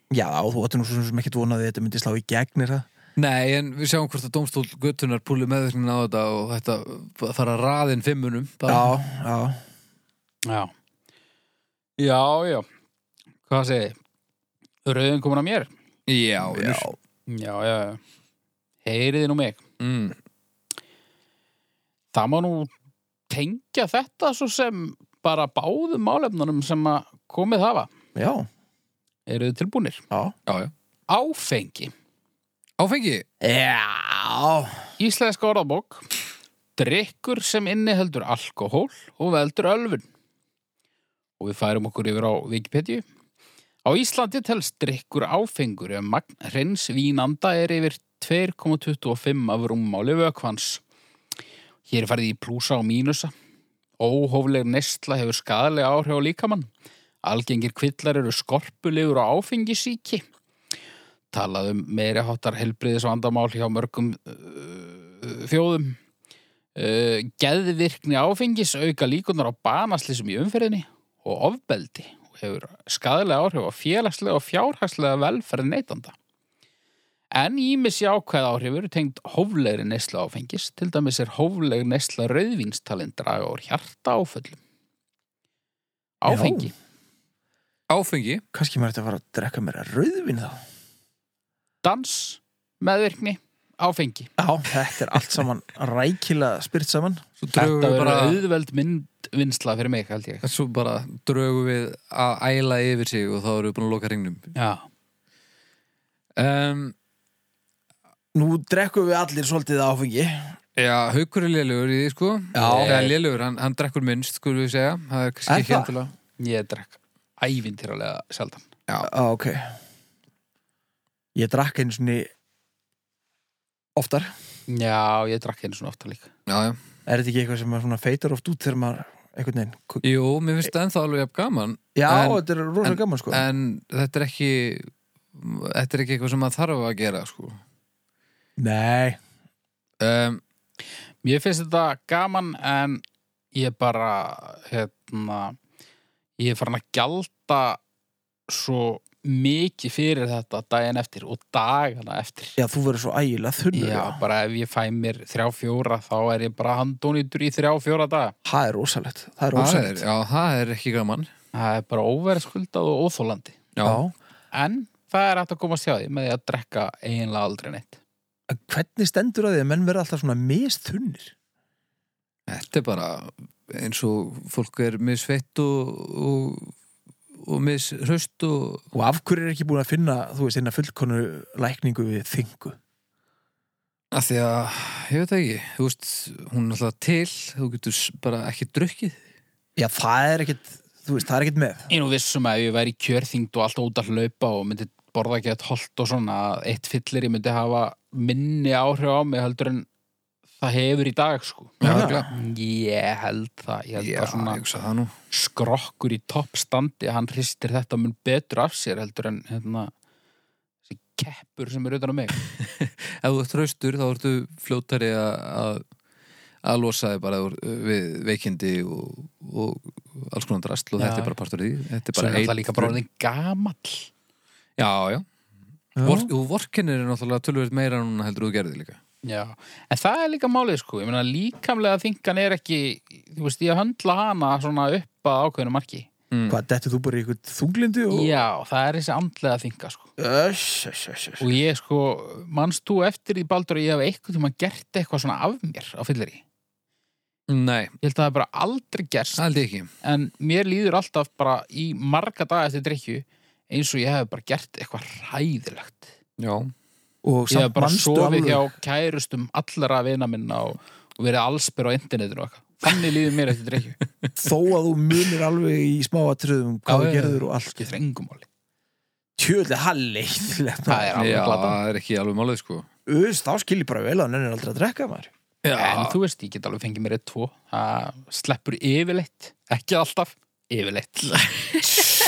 Já, þú ætti nú svo sem ekki vonaði að þetta myndi slá í gegnir það. nei en við sjáum hvort að domstól göttunar púli meðvirknin á þetta og þetta fara raðinn fimmunum bara. Já, já. já Já, já Hvað segi? Rauðin komin að mér? já, já. Já, já, já Heyriði nú mig Mm. Það má nú tengja þetta svo sem bara báðum málefnunum sem að komið hafa Já, Eruðu tilbúnir? já. já, já. Áfengi áfengi Já, Íslenska orðabók Drykkur sem inniheldur alkohól og veldur ölfun og við færum okkur yfir á Wikipedia Á Íslandi telst drykkur áfengur ef magn hreins vínanda er yfir 2,25 af rúmmáli vökvans Hér er farið í plúsa og mínusa Óhófleg nesla hefur skadalega áhrif á líkamann Algengir kvillar eru skorpulegur og áfengisíki talað um meiri háttar helbriðisvandamál hjá mörgum uh, þjóðum uh, geðvirkni áfengis auka líkunar á banaslýsum í umferðinni og ofbeldi og hefur skadalega áhrif á félagslega og fjárhagslega velferð neytanda En ímis jákvæð áhrif eru tengd hóflegri nesla áfengis, til dæmis er hófleg nesla rauðvínstalinn draga úr hjarta áföllum. Áfengi. áfengi kannski maður ætti að fara að drekka mér að rauðvin þá. Dans, meðvirkni, áfengi. Já, þetta er allt saman rækilega spyrt saman. svo Þetta drögum við verður bara auðveld myndvinnsla fyrir mig, held ég. svo bara drögum við að æla yfir sig og þá erum við búin að loka ringnum Já. um, Nú drekkum við allir svolítið áfengi. Já, haukur er lélugur í því sko Já. Eða lélugur, hann, hann drekkur minnst skulum við segja Það er Er kannski ekki það? endilega Ég drekk ævintýralega sjaldan. Já, Ah, ok. Ég drakk einu svona oftar. Já, ég drakk einu svona ofta líka. Já, já Er þetta ekki eitthvað sem maður svona feitar oft út þegar maður einhvern veginn... ku- Jú, mér finnst það ennþá alveg jafn gaman Já, En- þetta er rosalega gaman sko. En þetta er ekki Þetta er ekki eitthvað sem maður þarf að gera sko Nei. um, Mér finnst þetta gaman en ég bara, hérna, ég er farin að gjalda svo mikið fyrir þetta daginn eftir og dagana eftir. Já, þú verður svo ægilega þunnur. Já, bara ef ég fæ mér þrjá fjóra þá er ég bara handónýtur í þrjá fjóra daga. Það er rosalegt. Það er það er, rosalegt. Já, það er ekki gaman Það er bara óverðskuldað og óþólandi. Já, En það er hægt að komast hjá því með því að drekka eiginlega aldrei neitt. En Hvernig stendur að því að menn verða alltaf svona misþunnir? Þetta er bara eins og fólk er misveitt og, og, og misraust og Og af hverju er ekki búin að finna, þú veist, hérna fullkonu lækningu við þingu? að því að, ég veit það ekki, þú veist, hún er alltaf til, þú getur s- bara ekki drukkið. Já, það er ekkit, þú veist, það er ekkit með. Ég er nú vissum að ef ég væri í kjörþyngd og alltaf út að hlaupa og myndi borða ekki að holt og svona að eitt fyllir ég myndi hafa minni áhrif á mig heldur en það hefur í dag sko. Já, örugglega. Ég held það, ég held Já, að svona ég hugsa það nú. skrokkur í toppstandi, hann hristir þetta mun betur af sér heldur en hérna, þessi keppur sem er utan á mig. Ef þú ert hraustur, þá ertu fljótari að, að, að losa þig bara úr- við veikindi og, og alls konar drastl og Já. þetta er bara partur af því. Þetta er Svo bara er það líka bara orðin gamall. Já, já. Vor, og vorkennir er náttúrulega tölvöld meira núna heldur þú gerði líka. Já, en það er líka málið sko, ég meina líkamlega þingan er ekki, þú veist, ég höndla hana svona upp að ákveðinu marki. Mm. Hvað, dettur þú bara í eitthvað þunglindu? Og... Já, það er þessi andlega þinga sko. Öss, öss, öss, öss. Og ég sko, manst þú eftir því Baldur að ég hef eitthvað tíma gert eitthvað svona af mér á fyllir í. Nei, Ég held að það er bara aldrei gerst, held ég ekki. en mér líður alltaf bara í marga daga eftir drikju eins og ég hef bara gert eitthvað ræðilegt. Já. Og Ég hef samt bara mannstu sofið alveg. hjá kærustum allra vina minna og, og verið allsbyr á internetinu og eitthvað. Þannig líður mér eftir drikju. Þó að þú munir alveg í smáatröðum hvað Já, þú já, gerður og allt. Ekki þrengumáli. Tjöðlega, það er leiðilegt. Það er alveg Já, glata. það er ekki alveg málið sko. Öss, þá skil ég bara vel að hann er aldrei að drekka maður. En þú veist, ég get alveg fengið mér eitt tvo. Það sleppur yfirleitt, ekki alltaf, yfirleitt.